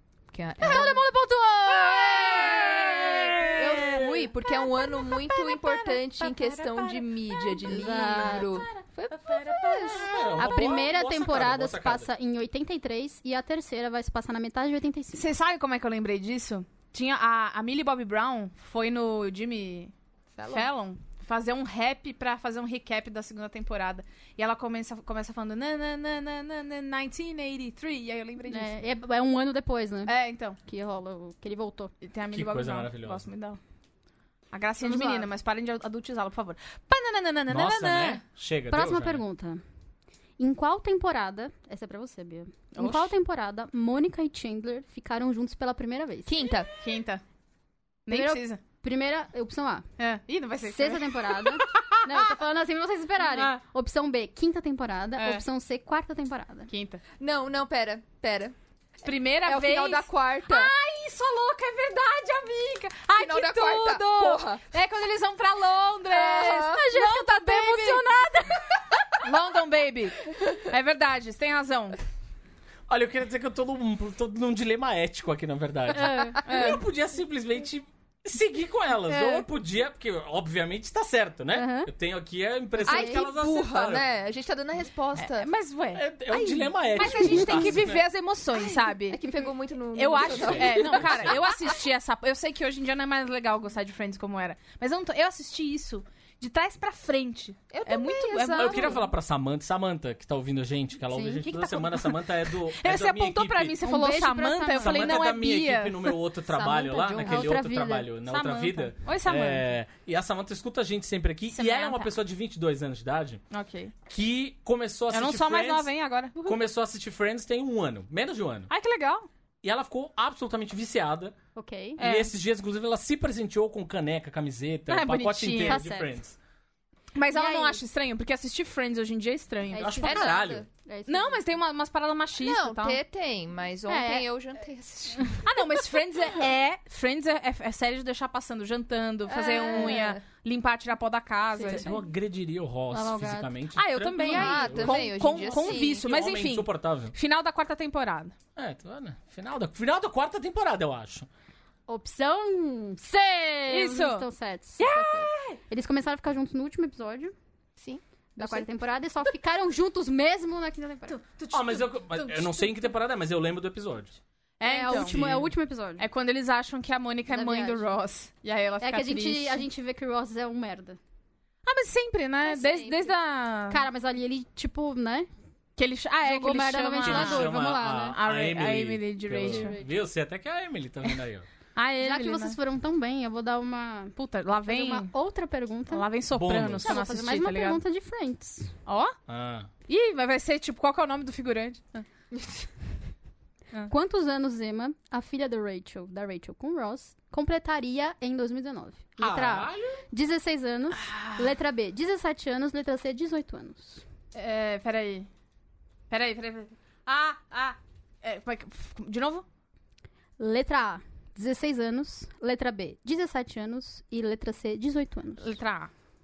Porque é- Todo Eu fui, porque é um ano muito importante em questão de mídia, de livro. Foi É, uma A boa- primeira boa sacada, temporada boa se sacada. passa em 83 e a terceira vai se passar na metade de 85. Você sabe como é que eu lembrei disso? Tinha a, a Millie Bobby Brown foi no Jimmy Fallon. fazer um rap pra fazer um recap da segunda temporada. E ela começa, começa falando na, na, na, na, na, na, 1983. E aí eu lembrei disso. É, é- é um ano depois, né? É, então. Que rola, o- que ele voltou. E tem a Millie Que Bobby coisa Brown. maravilhosa. Gosto muito dela. A gracinha Vamos de menina, lá. mas parem de adultizá-la, por favor. Nossa, Pananananananana. né? Chega, Próxima deu já, né? pergunta. Em qual temporada. Essa é pra você, Bia. Em Oxe. qual temporada Mônica e Chandler ficaram juntos pela primeira vez? Quinta. Quinta. Nem Primeiro- precisa. Primeira, opção A. É. Ih, não vai ser. Sexta temporada. Não, eu tô falando assim pra vocês esperarem. Ah. Opção B, quinta temporada. É. Opção C, quarta temporada. Quinta. Não, não, pera, pera. Primeira É o vez. final da quarta. Ai, sua louca, é verdade, amiga. Ai, Final que da quarta, tudo. porra. É quando eles vão pra Londres. Aham. A Jéssica tá até emocionada. London, baby. É verdade, você tem razão. Olha, eu queria dizer que eu tô num, tô num dilema ético aqui, na verdade. É, Eu podia simplesmente seguir com elas. Ou eu podia, porque obviamente tá certo, né? Aham. Eu tenho aqui a impressão Ai, de que que elas burra, acertaram. né? A gente tá dando a resposta. Mas, ué. É, é um dilema ético. Mas a gente tem que clássico, viver né? as emoções, É sabe? que pegou muito no. no Eu acho. emocional. É, não, cara, eu assisti essa. Eu sei que hoje em dia não é mais legal gostar de Friends como era. Mas eu, não tô- eu assisti isso de trás pra frente. Eu é também, muito. é exato. Mas muito- eu queria falar pra Samantha, Samantha, que tá ouvindo a gente, que ela ouve Sim. a gente Que que toda tá semana. A Samantha é do. é Aí da Você minha apontou pra equipe. mim, você Um falou beijo pra Samantha, eu Samantha. falei, Samantha não é é da minha Bia. um equipe no meu outro trabalho Samantha lá, John. naquele Outra outro vida. trabalho, na outra Samantha. vida. Oi, Samantha. É, e a Samantha escuta a gente sempre aqui. E ela é uma Samantha. pessoa de 22 anos de idade Ok. que começou a Eu assistir não sou a mais Friends. nova, hein, agora. Uhul. Começou a assistir Friends tem um ano, menos de um ano. Ai, que legal. E ela ficou absolutamente viciada. Ok. É. E esses dias, inclusive, ela se presenteou com caneca, camiseta, Ah, o é pacote bonitinha. inteiro Tá de certo. Friends. Mas E ela não aí? acha estranho? Porque assistir Friends hoje em dia é estranho. É Eu acho pra esquisito. caralho. É isso Não, mesmo. mas tem uma- umas paradas machistas Não, e tal. ter tem, mas ontem É. eu jantei assistindo. Ah, não, mas Friends é. é- Friends é, é, é sério de deixar passando, jantando, fazer É. unha, limpar, tirar pó da casa. Sim. isso. Eu agrediria o Ross Lavar o gato. fisicamente. né? Ah, eu também. Ah, aí. também, com, hoje em dia com, com sim. vício, mas enfim. é um Insuportável. Final da quarta temporada. É, tá vendo? Final da, final da quarta temporada, eu acho. Opção C! Isso. Vocês É, Estão certos. Tá certo. Eles começaram a ficar juntos no último episódio Sim. da quarta temporada e só ficaram juntos mesmo na quinta temporada. Ah, mas eu, mas eu não sei em que temporada é, mas eu lembro do episódio. É, É, então. o último, é o último episódio. É quando eles acham que a Mônica é Da mãe do viagem. Ross. E aí ela É fica que a gente, triste. a gente vê que o Ross é um merda. Ah, mas sempre, né? É desde, sempre. desde a. Cara, mas ali ele, tipo, né? que ele... Ah, é, jogou que ele merda chama... no Que ele ventilador. chama vamos lá, A a, né? Ra- a Emily, Emily de Rachel. Viu? Você até que a Emily tá vindo aí, ó. Ah, ele, Já que vocês né? foram tão bem, eu vou dar uma, Puta, lá fazer vem... uma outra pergunta. Lá vem Sopranos Bônus. que eu Não, não vou fazer assisti, mais uma tá ligado? pergunta de Friends. Ó. Ah. Ih, mas vai ser tipo, qual que é o nome do figurante? Ah. Quantos anos Emma, a filha da Rachel, da Rachel com Ross, completaria em 2019? Letra Ah. A, Caralho. 16 anos. Letra B, 17 anos. Letra C, 18 anos. É, peraí. Peraí, peraí, peraí. Ah, ah. É, como é que- f- de novo? Letra A, 16 anos. Letra B, 17 anos. E letra C, 18 anos. Letra A.